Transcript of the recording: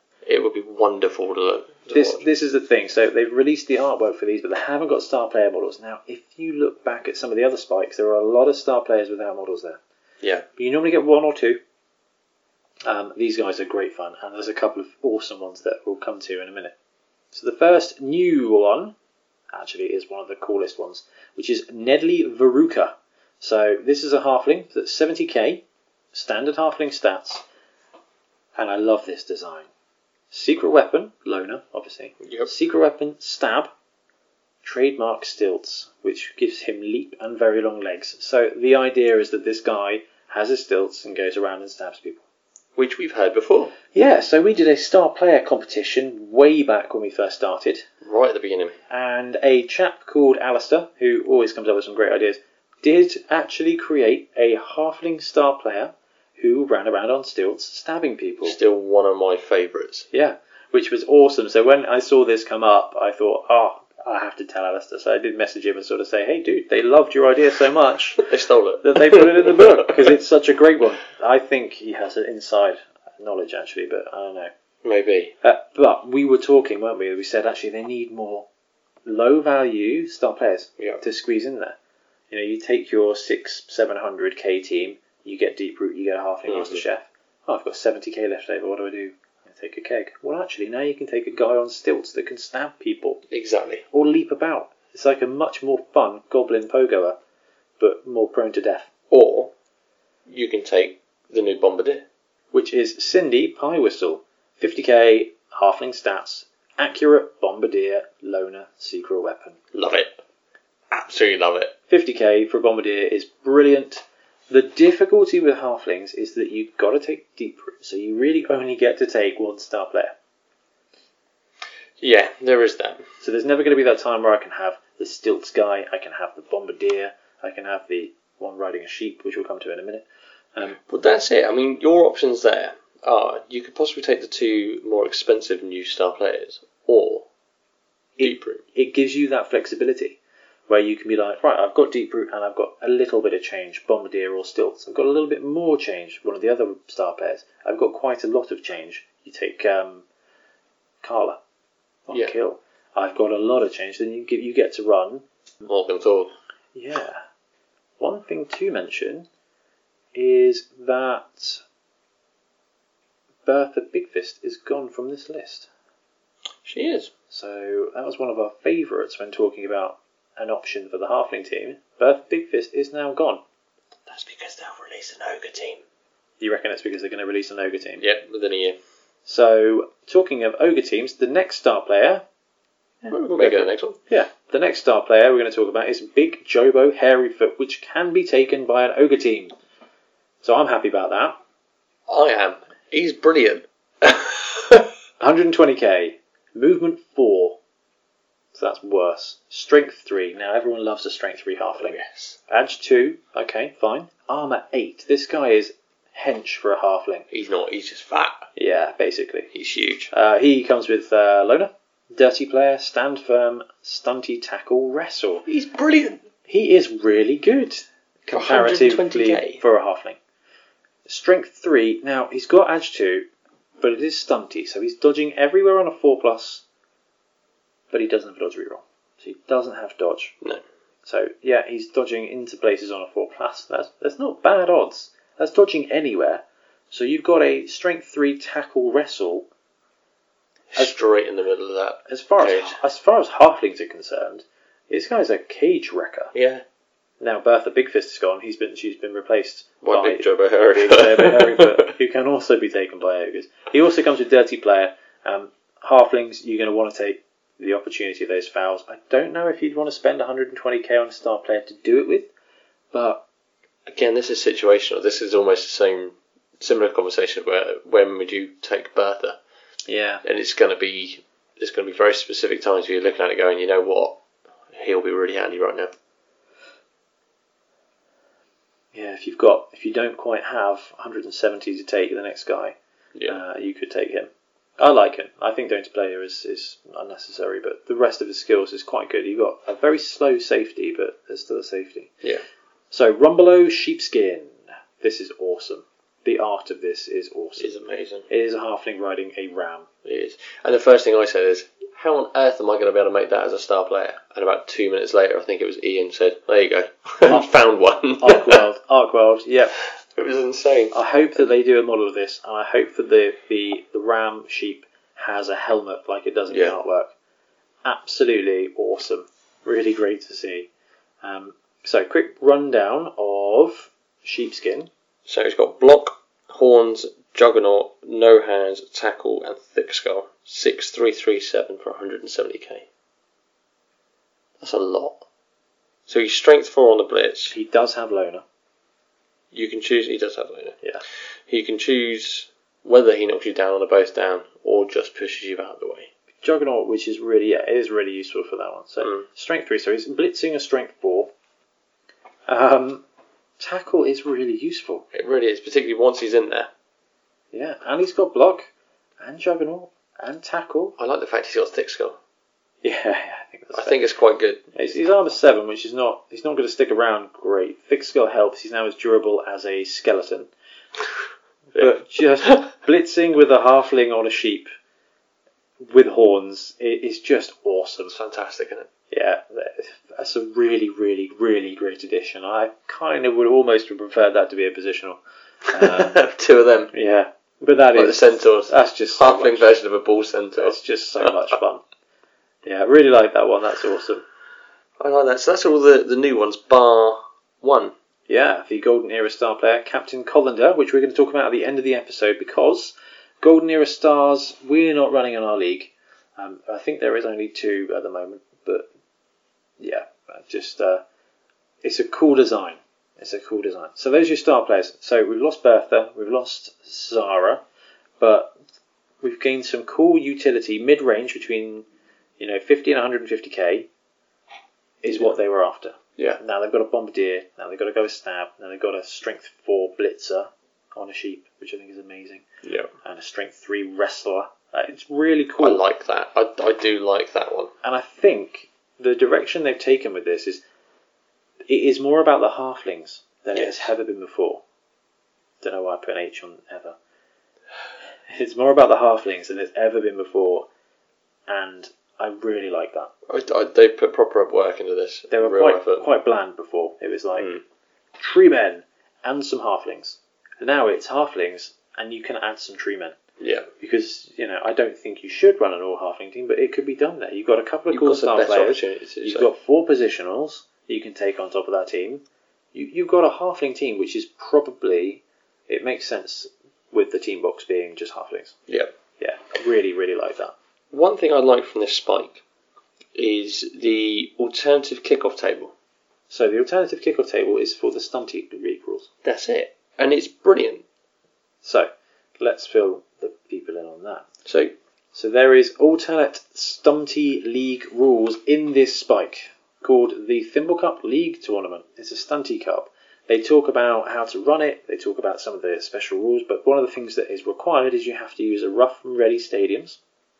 It would be wonderful to look. To This watch. this is the thing. So they've released the artwork for these, but they haven't got star player models. Now, if you look back at some of the other spikes, there are a lot of star players without models there. Yeah. But you normally get one or two. Um, these guys are great fun, and there's a couple of awesome ones that we'll come to in a minute. So the first new one actually is one of the coolest ones, which is Nedley Veruca. So this is a halfling that's 70k, standard halfling stats, and I love this design. Secret weapon, loner, obviously. Yep. Secret weapon, stab. Trademark stilts, which gives him leap and very long legs. So the idea is that this guy has his stilts and goes around and stabs people. Which we've heard before, Yeah, so we did a star player competition way back when we first started, right at the beginning. and a chap called Alistair, who always comes up with some great ideas, did actually create a halfling star player who ran around on stilts stabbing people. Still one of my favourites. Yeah, which was awesome. So when I saw this come up, I thought, oh, I have to tell Alistair. So I did message him and sort of say, hey, dude, they loved your idea so much They stole it. that they put it in the book because it's such a great one. I think he has an inside knowledge, actually, but I don't know. Maybe. Uh, but we were talking, weren't we? We said, actually, they need more low value star players Yeah. to squeeze in there. You know, you take your six, 700k team, you get Deep Root, you get a Halfling Master Mhm. Chef. Oh, I've got 70k left over, what do I do? I take a keg. Well, actually, now you can take a guy on stilts that can stab people Exactly. or leap about. It's like a much more fun goblin pogoer, but more prone to death. Or you can take the new Bombardier. Which is Cindy Pie Whistle, 50k, Halfling stats, accurate bombardier, loner, secret weapon. Love it. Absolutely love it. 50k for a bombardier is brilliant. The difficulty with halflings is that you've got to take deep root, so you really only get to take one star player. Yeah, there is that. So there's never going to be that time where I can have the stilts guy, I can have the bombardier, I can have the one riding a sheep, which we'll come to in a minute. But that's it. I mean, your options there are you could possibly take the two more expensive new star players or Deep Root. It gives you that flexibility where you can be like, right, I've got deep root and I've got a little bit of change, bombardier or stilts. I've got a little bit more change, one of the other star pairs. I've got quite a lot of change. You take um, Carla on Yeah. kill. I've got a lot of change. Then you get, you get to run. Morgan Thorpe. Yeah. One thing to mention is that Bertha Bigfist is gone from this list. She is. So that was one of our favourites when talking about an option for the halfling team. Birth Big Fist is now gone. That's because they'll release an ogre team. You reckon it's because they're going to release an ogre team? Yep, within a year. So talking of ogre teams, the next star player, We'll make it the next one. yeah, the next star player we're going to talk about is Big Jobo Hairyfoot, which can be taken by an ogre team. So I'm happy about that. I am. He's brilliant. 120k, movement four. So that's worse. Strength three. Now everyone loves a strength three halfling. yes. Edge 2, okay, fine. Armor 8. This guy is hench for a halfling. He's not. He's just fat. Yeah, basically. He's huge. Uh, he comes with uh, Loner, Dirty Player, Stand Firm, Stunty Tackle, Wrestle. He's brilliant. He is really good For comparatively 120K? for a halfling. Strength 3. Now, he's got Edge 2, but it is stunty, so he's dodging everywhere on a four plus, but he doesn't have a dodge reroll, so he doesn't have dodge. No. So yeah, he's dodging into places on a four plus. That's that's not bad odds. That's dodging anywhere. So you've got a strength three tackle wrestle. As- Straight in the middle of that. As far as Cage. as far as halflings are concerned, this guy's a cage wrecker. Yeah. Now Bertha Big Fist is gone. He's been she's been replaced By by Big Jobo Harry. Big Turbo Herringfoot, who can also be taken by ogres. He also comes with Dirty Player. Um, halflings, you're going to want to take the opportunity of those fouls. I don't know if you'd want to spend 120k on a star player to do it with, but Again, this is situational. This is almost the same, similar conversation where when would you take Bertha? yeah, And it's going to be, there's going to be very specific times where you're looking at it going, you know what? He'll be really handy right now. yeah. If you've got, if you don't quite have 170 to take the next guy, Yeah. uh, you could take him. I like him. I think Dirty Player is is unnecessary, but the rest of his skills is quite good. You've got a very slow safety, but there's still a safety. yeah. So Rumbelow Sheepskin. This is awesome. The art of this is awesome. It's amazing. It is a halfling riding a ram. It is. And the first thing I said is, how on earth am I going to be able to make that as a star player? And about two minutes later, I think it was Ian said, there you go. I found one. Arkworld, Arkworld, yeah. it was insane. I hope that they do a model of this, and I hope that the, the, the ram sheep has a helmet like it does in Yeah. the artwork. Absolutely awesome. Really great to see. Um, so, quick rundown of Sheepskin. So it's got block, horns, juggernaut, no hands, tackle, and thick skull. Six three three seven for 170k. That's a lot. So he's strength four on the blitz. He does have loner. You can choose. He does have loner. Yeah. He can choose whether he knocks you down on a both down or just pushes you out of the way. Juggernaut, which is really yeah, it is really useful for that one. So Mm. strength three, so he's blitzing a strength four. Um, tackle is really useful. It really is, particularly once he's in there. Yeah, and he's got block, and juggernaut, and tackle. I like the fact he's got thick skull. Yeah, yeah I think that's I think it's quite good. it. He's, he's armor seven, which is not he's not going to stick around. Great, thick skull helps. He's now as durable as a skeleton. But just blitzing with a halfling on a sheep with horns i- is just awesome. It's fantastic, isn't it? Yeah, that's a really, really, really great addition. I kind of would almost have preferred that to be a positional. Uh, Two of them. yeah, but that is Like the centaurs. that's just so Halfling much, version of a bull centaur. that's just so much fun. Yeah, I really like that one. That's awesome. I like that. So that's all the, the new ones, bar one. Yeah, the Golden Era Star player, Captain Collander, which we're going to talk about at the end of the episode because Golden Era Stars, we're not running in our league. Um, I think there is only two at the moment, but yeah, uh, just uh, it's a cool design. It's a cool design. So those are your star players. So we've lost Bertha, we've lost Zara, but we've gained some cool utility mid-range between you know 50 and 150k is what they were after. Yeah. Now they've got a bombardier. Now they've got to go with stab. Now they've got a strength four blitzer on a sheep, which I think is amazing, Yeah. and a strength three wrestler. Uh, it's really I cool, like that. I, I do like that one. and I think the direction they've taken with this is it is more about the halflings than it Yes. has ever been before. Don't know why I put an H on ever. It's more about the halflings than it's ever been before, and I really like that. I, I, they put proper work into this. They were Real quite effort. quite bland before. It was like Mm. tree men and some halflings. Now it's halflings and you can add some tree men Yeah. because you know I don't think you should run an all halfling team, but it could be done there. You've got a couple of You've cool got some star best players. opportunities. to do You've so. got four positionals you can take on top of that team. You, you've got a halfling team, which is probably it makes sense with the team box being just halflings. Yeah. Yeah, really, really like that. One thing I like from this spike is the alternative kickoff table. So the alternative kickoff table is for the stunty league rules. That's it. And it's brilliant. So let's fill the people in on that. So So there is alternate stunty league rules in this spike called the Thimble Cup League Tournament. It's a stunty cup. They talk about how to run it, they talk about some of the special rules, but one of the things that is required is you have to use a rough and ready stadiums.